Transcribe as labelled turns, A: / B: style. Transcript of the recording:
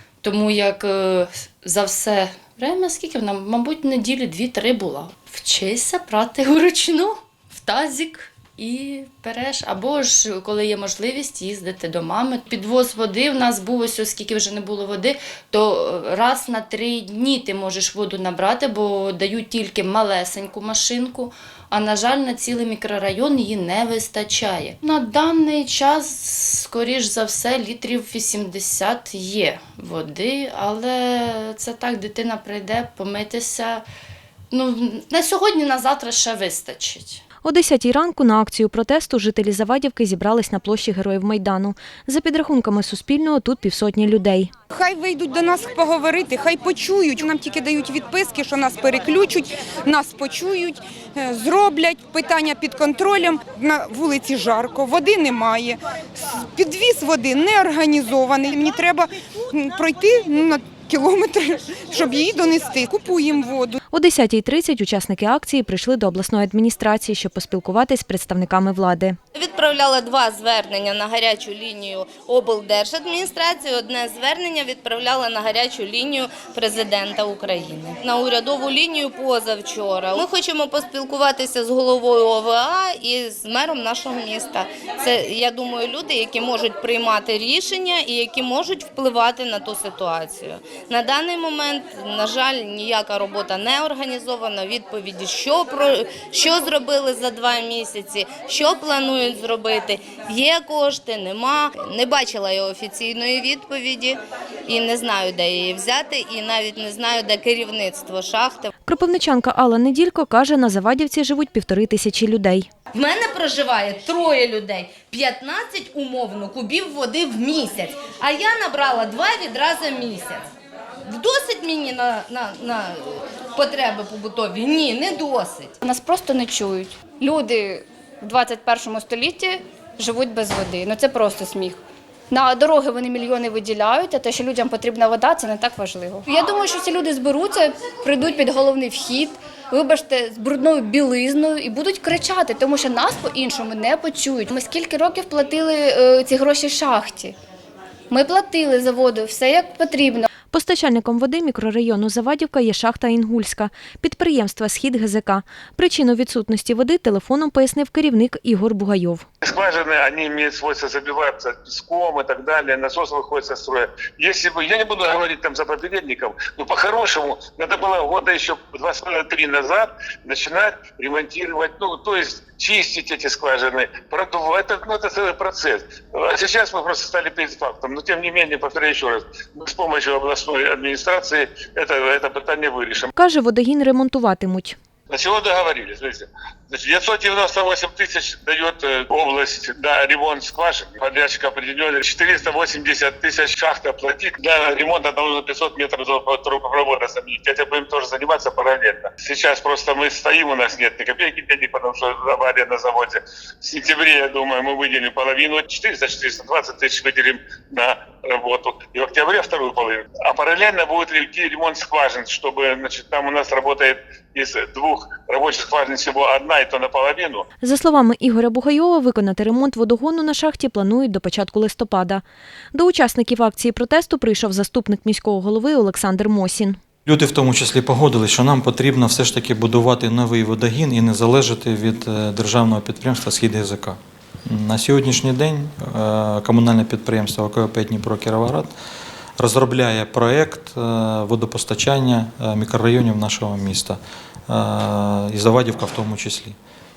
A: тому як е, за все время, скільки вона, мабуть, неділі дві-три була. Вчися прати вручну в тазик і переш. Або ж коли є можливість їздити до мами. Підвоз води в нас був ось оскільки вже не було води, то е, раз на три дні ти можеш воду набрати, бо дають тільки малесеньку машинку. А на жаль, на цілий мікрорайон її не вистачає. На даний час, скоріш за все, літрів 80 є води, але це так, дитина прийде помитися. Ну, на сьогодні, на завтра ще вистачить.
B: О 10 ранку на акцію протесту жителі Завадівки зібрались на площі Героїв Майдану. За підрахунками Суспільного, тут півсотні людей.
C: Хай вийдуть до нас поговорити, хай почують. Нам тільки дають відписки, що нас переключать, нас почують, е, зроблять питання під контролем. На вулиці жарко, води немає. Підвіз води не організований. Мені треба пройти на кілометр, щоб її донести. Купуємо воду.
B: О 10.30 учасники акції прийшли до обласної адміністрації, щоб поспілкуватись з представниками влади.
D: Відправляли два звернення на гарячу лінію облдержадміністрації. Одне звернення відправляли на гарячу лінію президента України. На урядову лінію позавчора. Ми хочемо поспілкуватися з головою ОВА і з мером нашого міста. Це я думаю, люди, які можуть приймати рішення і які можуть впливати на ту ситуацію. На даний момент, на жаль, ніяка робота не організована. Відповіді, що про що зробили за два місяці, що планують зробити. Є кошти, нема. Не бачила я офіційної відповіді і не знаю, де її взяти, і навіть не знаю, де керівництво шахти.
B: Кропивничанка Алла Неділько каже, на Завадівці живуть півтори тисячі людей.
D: В мене проживає троє людей, 15 умовно кубів води в місяць. А я набрала два відра за місяць. Досить мені на, на, на потреби побутові? Ні, не досить.
E: Нас просто не чують. Люди в 21 столітті живуть без води. Ну це просто сміх. На дороги вони мільйони виділяють, а те, що людям потрібна вода, це не так важливо. Я думаю, що ці люди зберуться, прийдуть під головний вхід, вибачте, з брудною білизною і будуть кричати, тому що нас по-іншому не почують. Ми скільки років платили е, ці гроші шахті? Ми платили за воду, все як потрібно.
B: Постачальником води мікрорайону Завадівка є шахта Інгульська, підприємства Схід ГЗК. Причину відсутності води телефоном пояснив керівник Ігор Бугайов.
F: Скважини вони мають свойство забиватися піском і так далі. Насос виходить з строю. Якщо я не буду говорити там за попередників, ну по-хорошому треба було года ще 2,5-3 назад починати ремонтувати, ну тобто чистити ці скважини, продувати. Ну, це цілий процес. А сейчас мы просто стали перед фактом. Но тем не менее, повторяю еще раз, мы с помощью областной администрации это, это питание вирішимо.
B: Каже, водогін ремонтуватимуть.
F: На договорились? Смотрите, 998 тысяч дает э, область на ремонт скважин. Подрядчик определен 480 тысяч шахта платит. Для ремонта нужно 500 метров труб- трубопровода заменить. Этим будем тоже заниматься параллельно. Сейчас просто мы стоим, у нас нет ни копейки денег, потому что авария на заводе. В сентябре, я думаю, мы выделим половину. 400-420 тысяч выделим на работу. И в октябре вторую половину. А параллельно будет идти ремонт скважин, чтобы, значит, там у нас работает из двух рабочих скважин всего одна, и то наполовину.
B: За словами Ігоря Бугайова, виконати ремонт водогону на шахті планують до початку листопада. До учасників акції протесту прийшов заступник міського голови Олександр Мосін.
G: Люди в тому числі погодились, що нам потрібно все ж таки будувати новий водогін і не залежати від е, державного підприємства Схід ГЗК. На сьогоднішній день е, комунальне підприємство ОКП Дніпро Кіровоград розробляє проєкт е, водопостачання е, мікрорайонів нашого міста е, і Завадівка в тому числі.